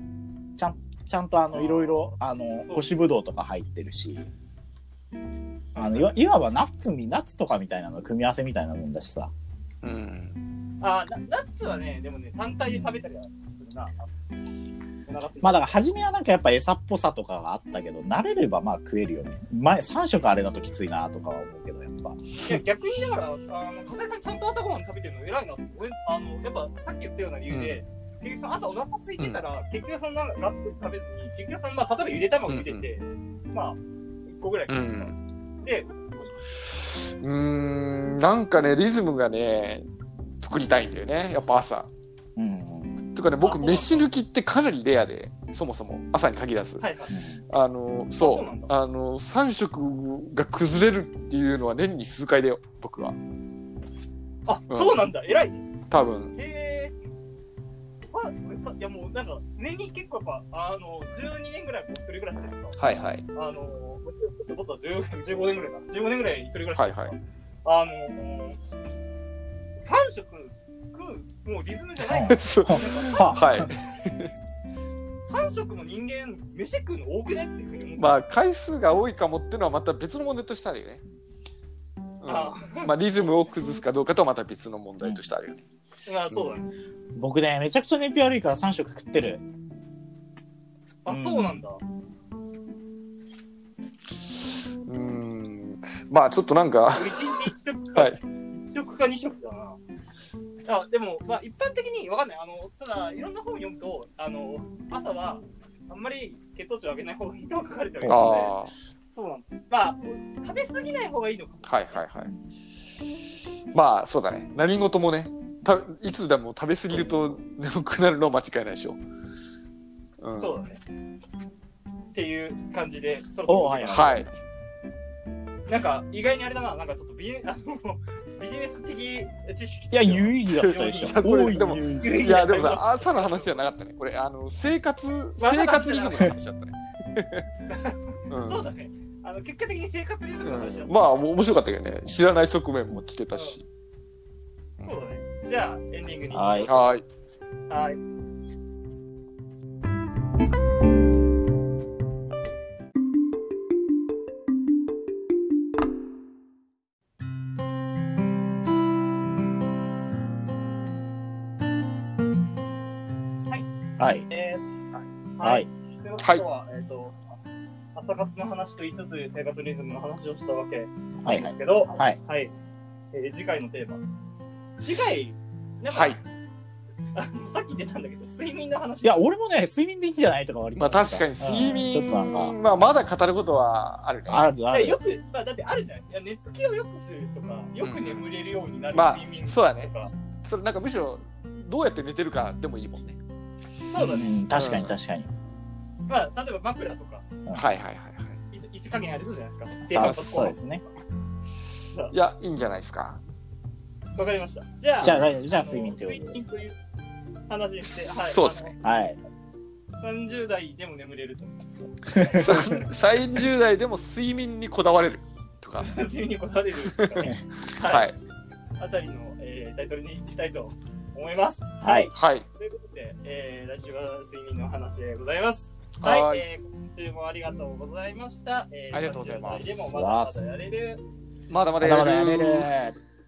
ちゃんちゃんとああのーいろいろあのそう干しぶどうとか入ってるし、あのいわいわばナッツにナッツとかみたいなの組み合わせみたいなもんだしさ。うん。あー、なナッツはね、でもね、単体で食べたりはするな。お腹すいたまあだから初めはなんかやっぱ餌っぽさとかがあったけど、慣れればまあ食えるよね。前3食あれだときついなとかは思うけどやっぱ。いや逆にだから、あの、笠井さんちゃんと朝ごはん食べてるの偉いなって、俺、あの、やっぱさっき言ったような理由で、結局その朝お腹空いてたら、結局そんなガッツリ食べずに、結局その、まあ、例えばゆで卵茹でて、まあ、1個ぐらい、うん。で、うーん、なんかね、リズムがね、作りたいんだよね、やっぱ朝。うん。とかね、あ僕、そうなんだ飯抜きってかなりレアで、そもそも、朝に限らず。はいはい。あの、そう、そうなんだあの、3食が崩れるっていうのは年に数回だよ、僕は。あ、うんそうなんだ、偉いね。多分。へぇー。まあ、俺さいやもうなんか、年に結構やっぱ、あの、12年ぐらい一人暮らしですか。はいはい。あの、もっと10 15年ぐらいかな。15年ぐらい一人暮らしですか。はいはあの、3食食う、もうリズムじゃない。そうはあはい。 3食の人間、飯食うの多くねっていうふうに思った。まあ、回数が多いかもってのはまた別の問題としてあるよね。うん、あまあ、リズムを崩すかどうかとはまた別の問題としてあるよね。まあ、そうだね。僕ね、めちゃくちゃ燃費悪いから3食食ってる。あ、そうなんだ。うーん。まあ、ちょっとなんか、俺一日一食か、は一い。食か二食だな。あでも、まあ、一般的にわかんない。あの、ただ、いろんな本読むと、あの、朝は、あんまり血糖値を上げない方がいいとは書かれてるので、ああ、はいそうなんだ。まあ、食べ過ぎない方がいいのかも。はいはい。まあ、そうだね。何事もね、たいつでも食べ過ぎると眠くなるのは間違いないでしょ。うん、そうだね。っていう感じで、そろそろおはいはい。なんか、意外にあれだな、なんかちょっとビジネあの ビジネス的知識いや、有意義だったでしいょ。やこれ大いにでも有意義いやでもさ朝の話じゃなかったねこれあの生活まあ生活リズムの話だったね、うんそうだね。あの結果的に生活リズムの話だった、うんまあ面白かったけどね知らない側面も聞けたし、そうだね。じゃあ、エンディングに。はいはーいはい。はい。です。はい。。ということは、えっ、と、朝活の話と言いつつ生活リズムの話をしたわけはなんいではい。すけど、はい。えー次回のテーマ。次回、なんか、はいあのさっき出たんだけど、睡眠の話。いや、俺もね、睡眠でいいんじゃないとか割とまあ確かに睡うんちょっ眠となんか、まあまだ語ることはあるねあるあでる。よく、まあ、だってあるじゃん。いや寝つきを良くするとか、よく眠れるようになるまあ睡眠のそうだとねか。それなんかむしろどうやって寝てるかでもいいもんねそうだね。ん確かに確かに。まあ、例えば枕とか、はいはいはいはい位置加減ありそうじゃないですさか。あ、そうですね。いいやいいんじゃないですかわかりました。じゃあ、じゃあ、来じゃあの睡眠ってこと睡で。眠という話にして、はい。そうですねはい。あの。30代でも眠れると。 さ30代でも睡眠にこだわれるとか睡眠にこだわれるとかねははい。いあたりの、えータイトルにしたいと思います。はい。はい。ということで、えー、来週は睡眠のお話でございます。ははいい、えー、今週もありがとうございました。えー、ありがとうございます30代でもまだまだやれる。まだままだだまだややれれる。る。